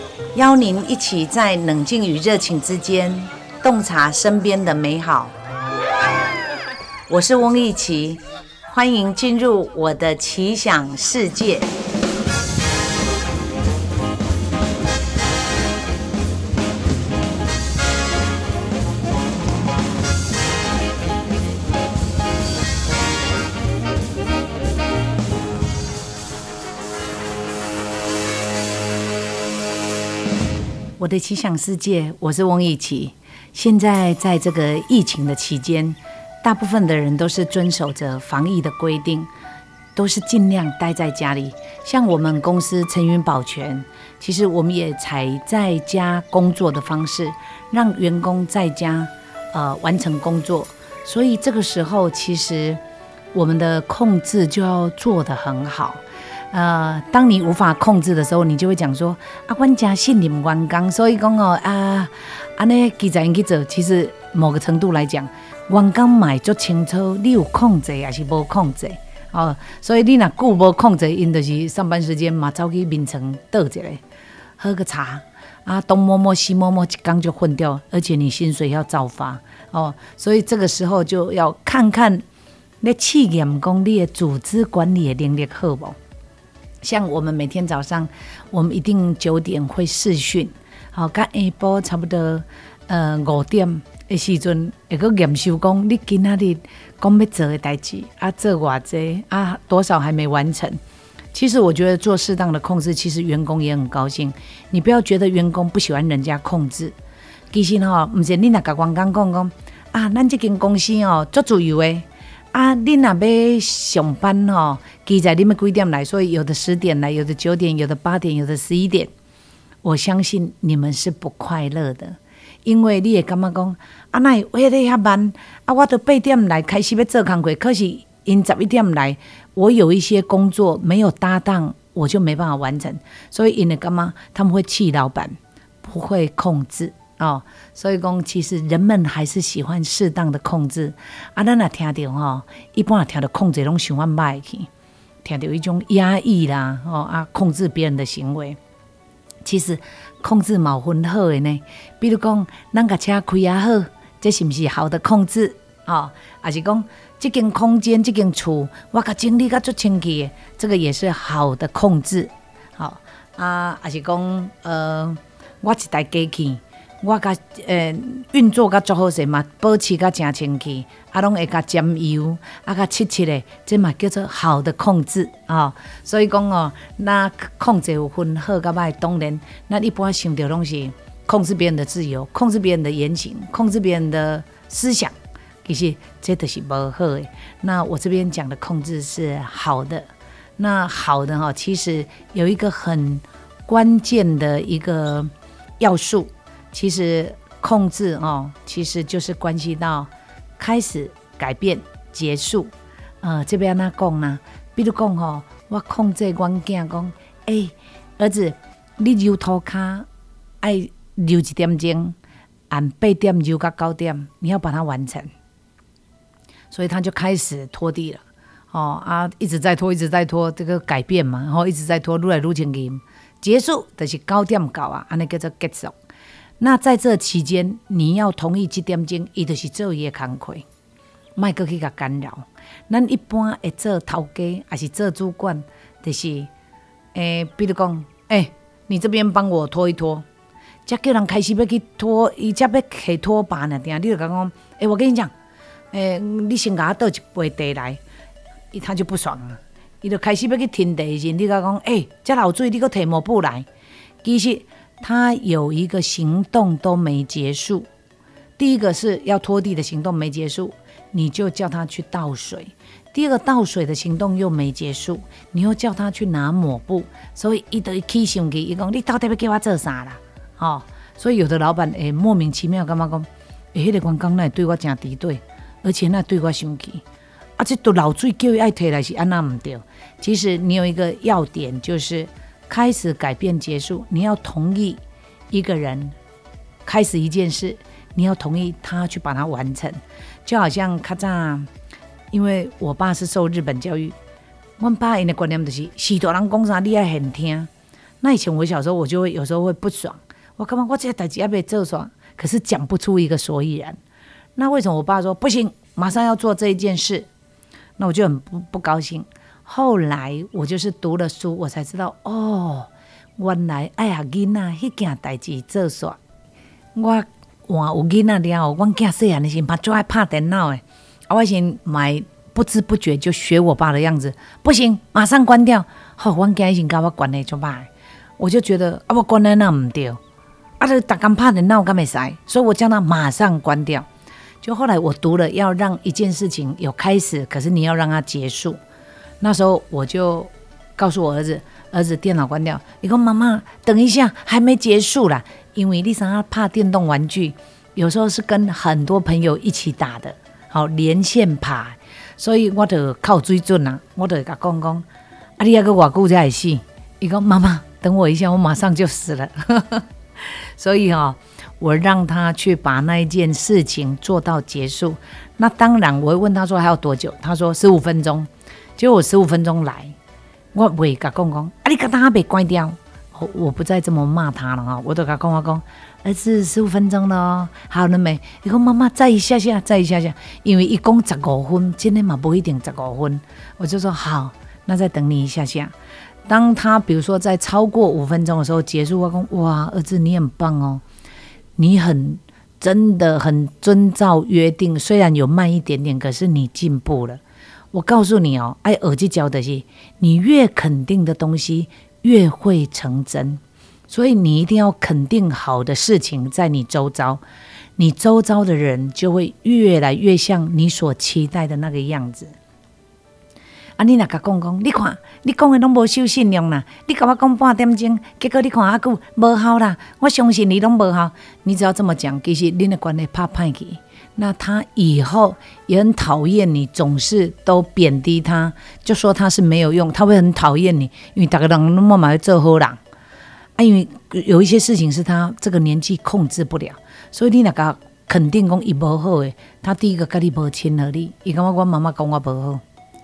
邀您一起在冷静与热情之间，洞察身边的美好。我是翁艺琪，欢迎进入我的奇想世界。的奇想世界，我是翁艺琪。现在在这个疫情的期间，大部分的人都是遵守着防疫的规定，都是尽量待在家里。像我们公司陈云保全，其实我们也采在家工作的方式，让员工在家呃完成工作。所以这个时候，其实我们的控制就要做得很好。呃，当你无法控制的时候，你就会讲说：“啊，阮家信任员工，所以讲哦，啊，安尼记者去做。其实某个程度来讲，员工买足清楚你有控制还是无控制哦。所以你若久无控制，因就是上班时间嘛，走去眠床倒一下，喝个茶啊，东摸摸西摸摸，一缸就混掉，而且你薪水要照发哦。所以这个时候就要看看那企业讲你的组织管理的能力好不？像我们每天早上，我们一定九点会试训，好，甲下晡差不多呃五点的时阵，会个验收讲你今仔日讲要做的代志啊，做偌济啊，多少还没完成。其实我觉得做适当的控制，其实员工也很高兴。你不要觉得员工不喜欢人家控制，其实吼，毋是你若甲员工讲讲啊，咱这间公司哦，做自由的。啊，你若要上班吼，记在你们几点来？所以有的十点来，有的九点，有的八点，有的十一点。我相信你们是不快乐的，因为你也感觉讲，啊，那为得遐慢，啊，我都八点来开始要做工课，可是因十一点来，我有一些工作没有搭档，我就没办法完成，所以因为干嘛？他们会气老板，不会控制。哦，所以讲，其实人们还是喜欢适当的控制。啊，咱若听到吼，一般啊听到控制拢想法歹去，听到一种压抑啦，哦啊，控制别人的行为。其实控制冇分好的呢，比如讲，咱个车开啊好，这是不是好的控制？哦，还是讲，这间空间、这间厝，我甲整理甲做清气，这个也是好的控制。好啊，还是讲，呃，我一台机器。我甲诶运作甲足好势嘛，保持甲诚清气，啊，拢会甲沾油，啊，甲切切的，这嘛叫做好的控制啊。所以讲哦，那控制有分好甲歹，当然，那一般想到拢是控制别人的自由，控制别人的言行，控制别人的思想，其实这都是无好的。那我这边讲的控制是好的，那好的哈，其实有一个很关键的一个要素。其实控制哦，其实就是关系到开始改变、结束。呃，这边哪讲呢？比如讲吼，我控制阮囝讲，哎，儿子，你揉涂骹爱揉一点钟，按八点揉到九点，你要把它完成。所以他就开始拖地了。哦啊，一直在拖，一直在拖，这个改变嘛，然后一直在拖，越来愈前去。结束就是九点到啊，安尼叫做结束。那在这期间，你要同意几点钟，伊就是做伊的工课，莫搁去甲干扰。咱一般会做头家，还是做主管，就是诶，比如讲，诶，你这边帮我拖一拖，才叫人开始要去拖，伊才要去拖把呢。定你就讲讲，诶，我跟你讲，诶，你先甲我倒一杯茶来，伊他就不爽了，伊就开始要去停茶时，你甲讲，诶，这老水你搁摕抹布来，其实。他有一个行动都没结束，第一个是要拖地的行动没结束，你就叫他去倒水；第二个倒水的行动又没结束，你又叫他去拿抹布。所以一得起生气，伊讲你到底要叫我做啥啦？哦，所以有的老板诶莫名其妙干嘛讲？诶，迄个员工那对我真敌对，而且那对我生气，啊，这都老水叫伊爱摕来是安那唔对。其实你有一个要点就是。开始改变结束，你要同意一个人开始一件事，你要同意他去把它完成。就好像卡扎，因为我爸是受日本教育，阮爸因的观念就是是大人讲啥你爱很听。那以前我小时候我就会有时候会不爽，我干嘛我这代志要被揍爽，可是讲不出一个所以然。那为什么我爸说不行，马上要做这一件事？那我就很不不高兴。后来我就是读了书，我才知道哦，原来爱下囡仔迄件代志做煞。我换有囡仔了后，阮囝细汉的时嘛最爱拍电脑诶，啊，我先买不知不觉就学我爸的样子，不行，马上关掉。好，阮囝已经甲我关了就歹，我就觉得啊，我关了那唔对，啊，这逐工拍电脑敢袂使，所以我叫他马上关掉。就后来我读了，要让一件事情有开始，可是你要让它结束。那时候我就告诉我儿子：“儿子，电脑关掉。”你说：“妈妈，等一下，还没结束啦。”因为丽莎怕电动玩具，有时候是跟很多朋友一起打的，好连线爬，所以我得靠追准啊，我得甲讲讲，啊，你那个偌久才会死？伊讲妈妈，等我一下，我马上就死了。所以哈。我让他去把那一件事情做到结束。那当然，我会问他说还要多久？他说十五分钟。结果我十五分钟来，我未甲公公，啊，你刚刚被关掉。我我不再这么骂他了啊！我都甲公公讲，儿子十五分钟了，好了没？你说妈妈再一下下，再一下下，因为一共十五分，今天嘛不一定十五分。我就说好，那再等你一下下。当他比如说在超过五分钟的时候结束，我讲哇，儿子你很棒哦。你很真的很遵照约定，虽然有慢一点点，可是你进步了。我告诉你哦，爱耳机教的是，你越肯定的东西越会成真，所以你一定要肯定好的事情在你周遭，你周遭的人就会越来越像你所期待的那个样子。啊！你若甲讲讲，你看，你讲的拢无守信用啦！你甲我讲半点钟，结果你看阿久无效啦！我相信你拢无效。你只要这么讲，其实恁的关系怕歹去。那他以后也很讨厌你，总是都贬低他，就说他是没有用，他会很讨厌你，因为大家人那么买做好人啊。因为有一些事情是他这个年纪控制不了，所以你那个肯定讲伊无好诶，他第一个跟你无亲和力，伊感觉我妈妈讲我无好。